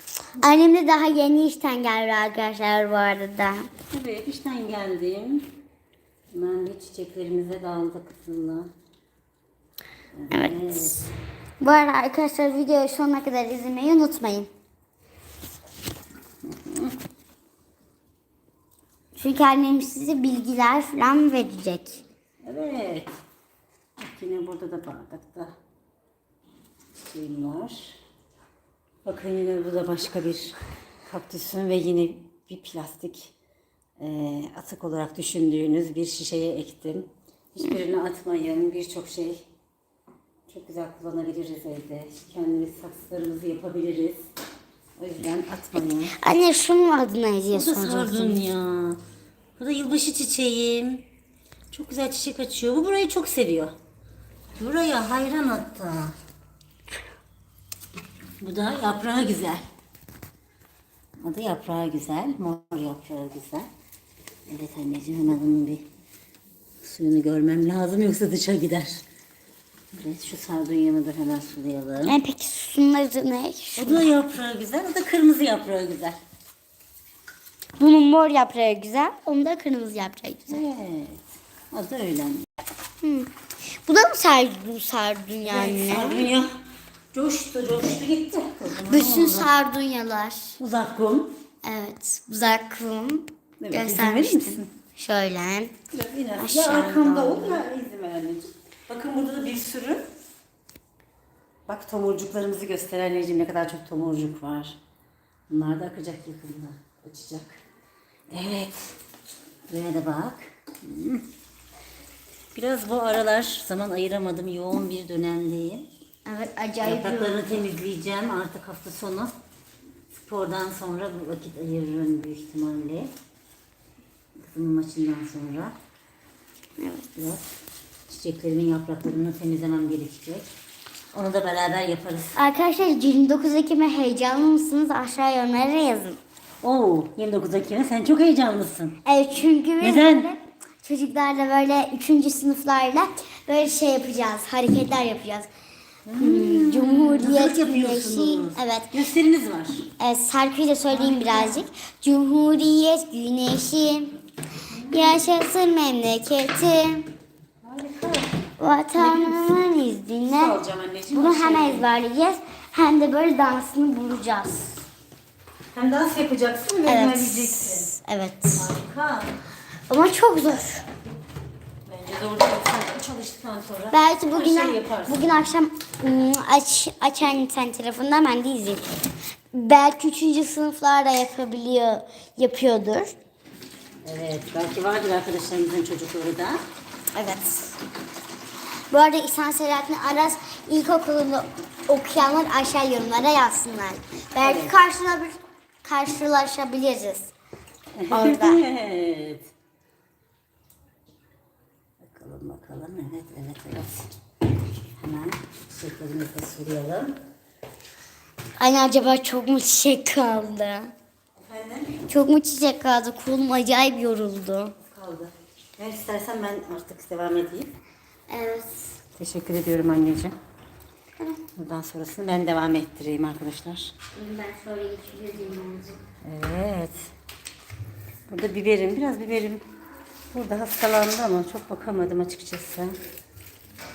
Annem de daha yeni işten geldi arkadaşlar bu arada. Evet işten geldim. Hemen de çiçeklerimize daldık kızımla. Evet. Bu arada arkadaşlar videoyu sonuna kadar izlemeyi unutmayın. Çünkü annem size bilgiler falan verecek. Evet. Bak yine burada da bardakta var. Bakın yine bu da başka bir kaktüsün ve yine bir plastik eee, atık olarak düşündüğünüz bir şişeye ektim. Hiçbirini atmayın. Birçok şey çok güzel kullanabiliriz evde. Kendimiz saksılarımızı yapabiliriz. O yüzden atmayın. Anne şunun adına hediye Bu da soracaktım. sardunya. Bu da yılbaşı çiçeğim. Çok güzel çiçek açıyor. Bu burayı çok seviyor. Buraya hayran hatta. Bu da yaprağı güzel. O da yaprağı güzel. Mor yaprağı güzel. Evet anneciğim hemen onun bir suyunu görmem lazım yoksa dışa gider. Evet şu sardunyamı da hemen sulayalım. E peki şunun adı ne? O da yaprağı güzel. O da kırmızı yaprağı güzel. Bunun mor yaprağı güzel, onun da kırmızı yaprağı güzel. Evet. O da öyle. Hı. Bu da mı sardu, sardunya anne? Sardunya coştu coştu gitti. Bütün sardunyalar. Uzak kum. Evet, izin verir göstermiştim. Şöyle. Biraz in Ya arkamda ol ya izin ver anneciğim. Bakın burada da bir sürü. Bak tomurcuklarımızı göster anneciğim ne kadar çok tomurcuk var. Bunlar da akacak yakında. Açacak. Evet. Buraya da bak. Biraz bu aralar zaman ayıramadım. Yoğun bir dönemdeyim. Evet, acayip. Yapraklarını temizleyeceğim artık hafta sonu. Spordan sonra bu vakit ayırırım büyük ihtimalle. Kızımın maçından sonra. Evet. Biraz çiçeklerimin yapraklarını temizlemem gerekecek. Onu da beraber yaparız. Arkadaşlar 29 Ekim'e heyecanlı mısınız? Aşağı yorumlara yazın. Oo, 29 Ekim'e sen çok heyecanlısın. Evet çünkü biz Neden? böyle çocuklarla böyle 3. sınıflarla böyle şey yapacağız. Hareketler yapacağız. Hmm, Cumhuriyet Güneşi. Evet. Gösteriniz var. Evet, şarkıyı da söyleyeyim birazcık. Cumhuriyet güneşi, yaşasın memleketim, vatanımın anneciğim. Bunu hem ezberleyeceğiz hem de böyle dansını bulacağız. Hem dans yapacaksın ve Evet. ezberleyeceksin. Evet. Harika. Ama çok zor. Bence doğru sen sonra Belki her bugün şeyi yaparsın. bugün akşam ım, aç aç anne sen telefonda ben de izleyeyim. Belki üçüncü sınıflar da yapabiliyor, yapıyordur. Evet, belki vardır arkadaşlarımızın çocukları da. Evet. Bu arada İhsan Selahattin Aras ilkokulunda okuyanlar aşağı yorumlara yazsınlar. Belki Evet. karşılaşabilir, karşılaşabiliriz. Orada. evet. Bakalım bakalım. Evet, evet, evet. Hemen çiçeklerimizi de sulayalım. Anne acaba çok mu çiçek kaldı? Efendim? Çok mu çiçek kaldı? Kolum acayip yoruldu. Kaldı. Eğer istersen ben artık devam edeyim. Evet. Teşekkür ediyorum anneciğim. Buradan sonrasını ben devam ettireyim arkadaşlar. Ben şöyle geçireyim Evet. Burada biberim, biraz biberim burada hastalandı ama çok bakamadım açıkçası.